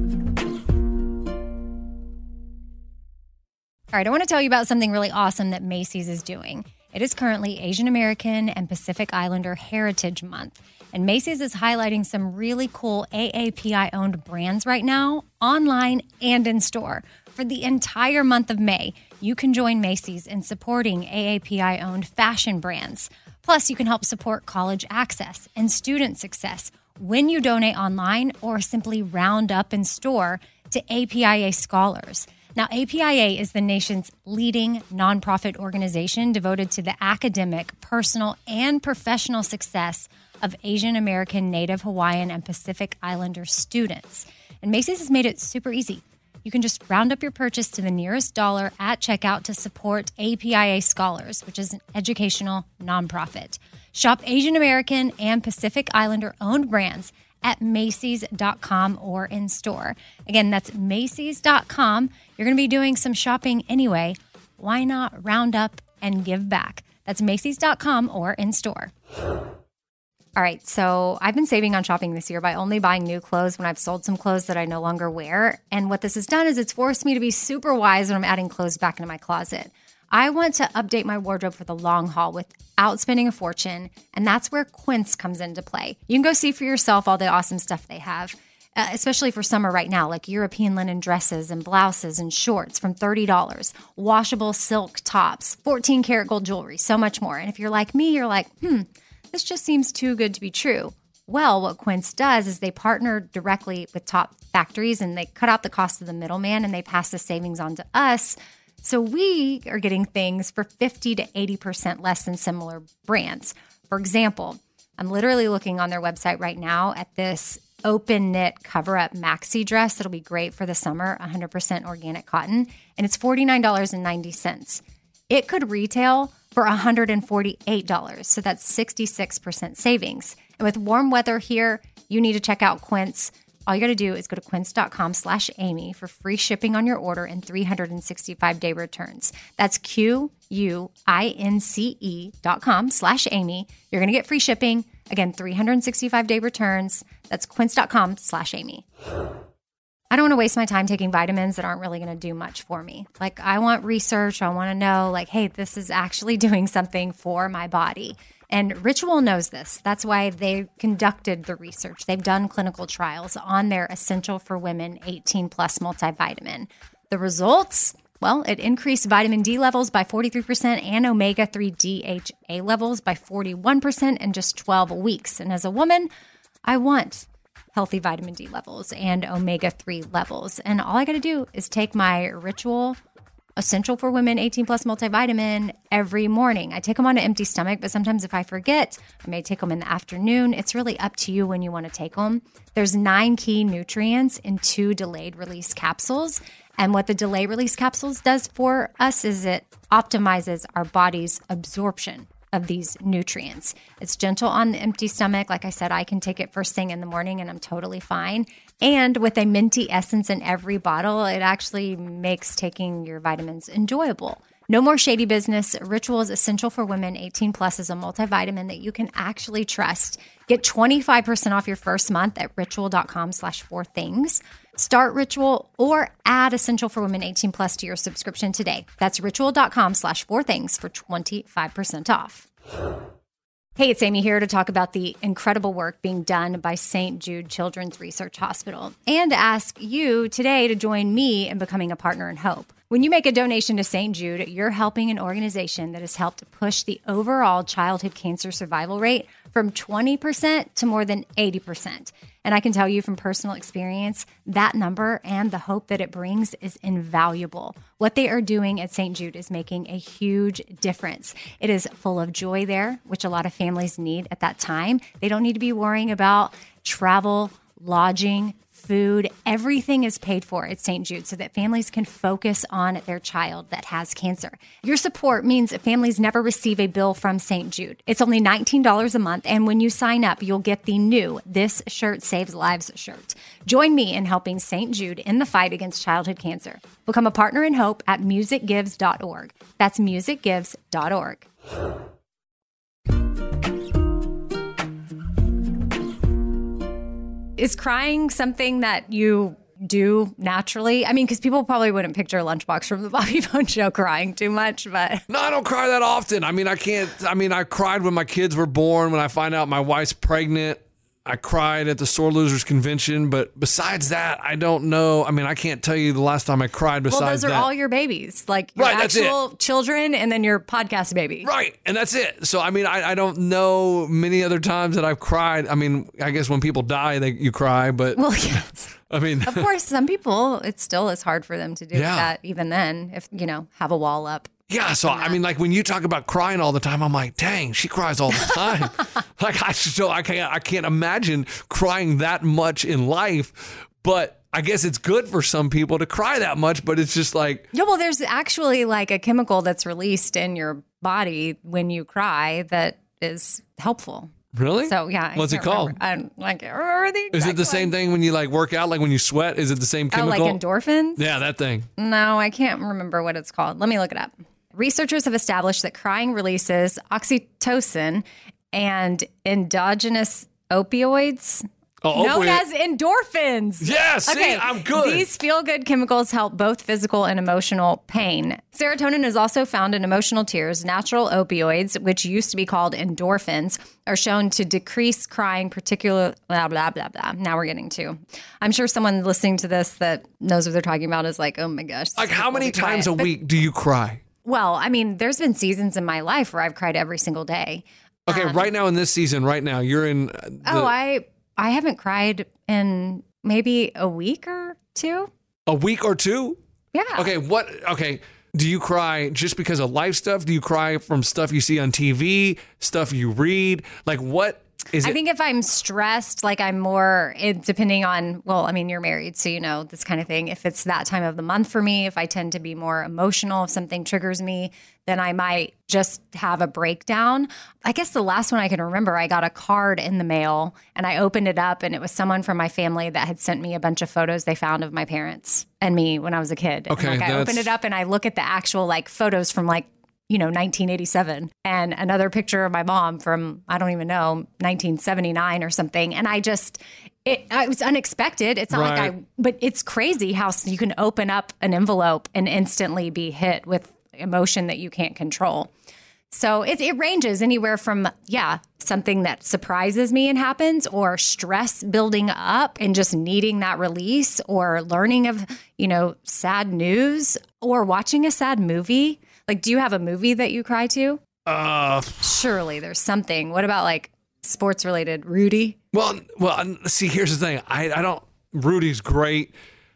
All right, I want to tell you about something really awesome that Macy's is doing. It is currently Asian American and Pacific Islander Heritage Month. And Macy's is highlighting some really cool AAPI owned brands right now, online and in store. For the entire month of May, you can join Macy's in supporting AAPI owned fashion brands. Plus, you can help support college access and student success when you donate online or simply round up in store to APIA scholars. Now, APIA is the nation's leading nonprofit organization devoted to the academic, personal, and professional success of Asian American, Native Hawaiian, and Pacific Islander students. And Macy's has made it super easy. You can just round up your purchase to the nearest dollar at checkout to support APIA Scholars, which is an educational nonprofit. Shop Asian American and Pacific Islander owned brands at Macy's.com or in store. Again, that's Macy's.com. You're going to be doing some shopping anyway. Why not round up and give back? That's Macy's.com or in store. All right, so I've been saving on shopping this year by only buying new clothes when I've sold some clothes that I no longer wear. And what this has done is it's forced me to be super wise when I'm adding clothes back into my closet. I want to update my wardrobe for the long haul without spending a fortune, and that's where Quince comes into play. You can go see for yourself all the awesome stuff they have. Uh, especially for summer right now, like European linen dresses and blouses and shorts from $30, washable silk tops, 14 karat gold jewelry, so much more. And if you're like me, you're like, hmm, this just seems too good to be true. Well, what Quince does is they partner directly with top factories and they cut out the cost of the middleman and they pass the savings on to us. So we are getting things for 50 to 80% less than similar brands. For example, I'm literally looking on their website right now at this open knit cover up maxi dress that'll be great for the summer, 100% organic cotton, and it's $49.90. It could retail for $148. So that's 66% savings. And with warm weather here, you need to check out Quince. All you got to do is go to quince.com slash Amy for free shipping on your order and 365 day returns. That's Q U I N C E dot com slash Amy. You're going to get free shipping. Again, 365 day returns. That's quince.com slash Amy. I don't want to waste my time taking vitamins that aren't really going to do much for me. Like, I want research. I want to know, like, hey, this is actually doing something for my body. And Ritual knows this. That's why they conducted the research. They've done clinical trials on their Essential for Women 18 Plus multivitamin. The results? Well, it increased vitamin D levels by 43% and omega 3 DHA levels by 41% in just 12 weeks. And as a woman, I want healthy vitamin D levels and omega 3 levels. And all I got to do is take my ritual essential for women 18 plus multivitamin every morning. I take them on an empty stomach, but sometimes if I forget, I may take them in the afternoon. It's really up to you when you want to take them. There's nine key nutrients in two delayed release capsules. And what the delay release capsules does for us is it optimizes our body's absorption of these nutrients. It's gentle on the empty stomach. Like I said, I can take it first thing in the morning and I'm totally fine. And with a minty essence in every bottle, it actually makes taking your vitamins enjoyable. No more shady business. Ritual is essential for women 18 plus is a multivitamin that you can actually trust. Get 25% off your first month at ritual.com slash four things. Start Ritual or add Essential for Women 18 Plus to your subscription today. That's ritual.com slash four things for 25% off. Hey, it's Amy here to talk about the incredible work being done by St. Jude Children's Research Hospital and ask you today to join me in becoming a partner in hope. When you make a donation to St. Jude, you're helping an organization that has helped push the overall childhood cancer survival rate from 20% to more than 80%. And I can tell you from personal experience, that number and the hope that it brings is invaluable. What they are doing at St. Jude is making a huge difference. It is full of joy there, which a lot of families need at that time. They don't need to be worrying about travel, lodging, food, everything is paid for at St. Jude so that families can focus on their child that has cancer. Your support means families never receive a bill from St. Jude. It's only $19 a month, and when you sign up, you'll get the new This Shirt Saves Lives shirt. Join me in helping St. Jude in the fight against childhood cancer. Become a partner in hope at musicgives.org. That's musicgives.org. Is crying something that you do naturally? I mean, because people probably wouldn't picture Lunchbox from the Bobby Bones Show crying too much, but No, I don't cry that often. I mean, I can't. I mean, I cried when my kids were born. When I find out my wife's pregnant, I cried at the Sore Losers Convention. But besides that, I don't know. I mean, I can't tell you the last time I cried. Besides well, those are that. all your babies, like your Right, actual children, and then your podcast baby. Right, and that's it. So I mean, I, I don't know many other times that I've cried. I mean, I guess when people die, they you cry, but Well, yes. I mean, of course, some people it still is hard for them to do Yeah. that. Even then, if you know, have a wall up. Yeah. So I mean, like when you talk about crying all the time, I'm like, dang, she cries all the time. like I still, I can't, I can't imagine crying that much in life. But I guess it's good for some people to cry that much. But it's just like, Yeah, well, there's actually like a chemical that's released in your body when you cry that is helpful. really? So yeah, I what's it can't called? remember. I, I can't remember the Is it exact the one. same thing when you like work out? Like when you sweat? Is it the same Oh, chemical? like endorphins? yeah, that thing. No, I can't remember what it's called. Let me look it up. Researchers have established that crying releases oxytocin and endogenous opioids Oh, known opioid- as endorphins. Yeah, okay. I'm good. These feel good chemicals help both physical and emotional pain. Serotonin is also found in emotional tears. Natural opioids, which used to be called endorphins, are shown to decrease crying, particular blah, blah, blah, blah. Now we're getting to. I'm sure someone listening to this that knows what they're talking about is like, oh my gosh. Like how many Be quiet. times a But- week do you cry? Well, I mean, there's been seasons in my life where I've cried every single day. Okay, right now in this season, right now, you're in. uh, The, oh, I I haven't cried in maybe a week or two. a week or two. Yeah. Okay, what? Okay, do you cry just because of life stuff? Do you cry from stuff you see on TV, stuff you read? Like what is I it? think if I'm stressed, like I'm more, it, depending on, well, I mean, you're married, so you know this kind of thing. If it's that time of the month for me, if I tend to be more emotional, if something triggers me, then I might just have a breakdown. I guess the last one I can remember, I got a card in the mail and I opened it up, and it was someone from my family that had sent me a bunch of photos they found of my parents and me when I was a kid. And, Okay, like I opened it up and I look at the actual like photos from like you know 1987 and another picture of my mom from i don't even know 1979 or something. And i just it, it was unexpected. It's not like i but it's crazy how you can open up an envelope and instantly be hit with emotion that you can't control. So it, it ranges anywhere from yeah something that surprises me and happens or stress building up and just needing that release or learning of you know sad news or watching a sad movie like do you have a movie that you cry to uh, surely there's something what about like sports related rudy well, well. See, here's the thing. I, I don't. Rudy's great,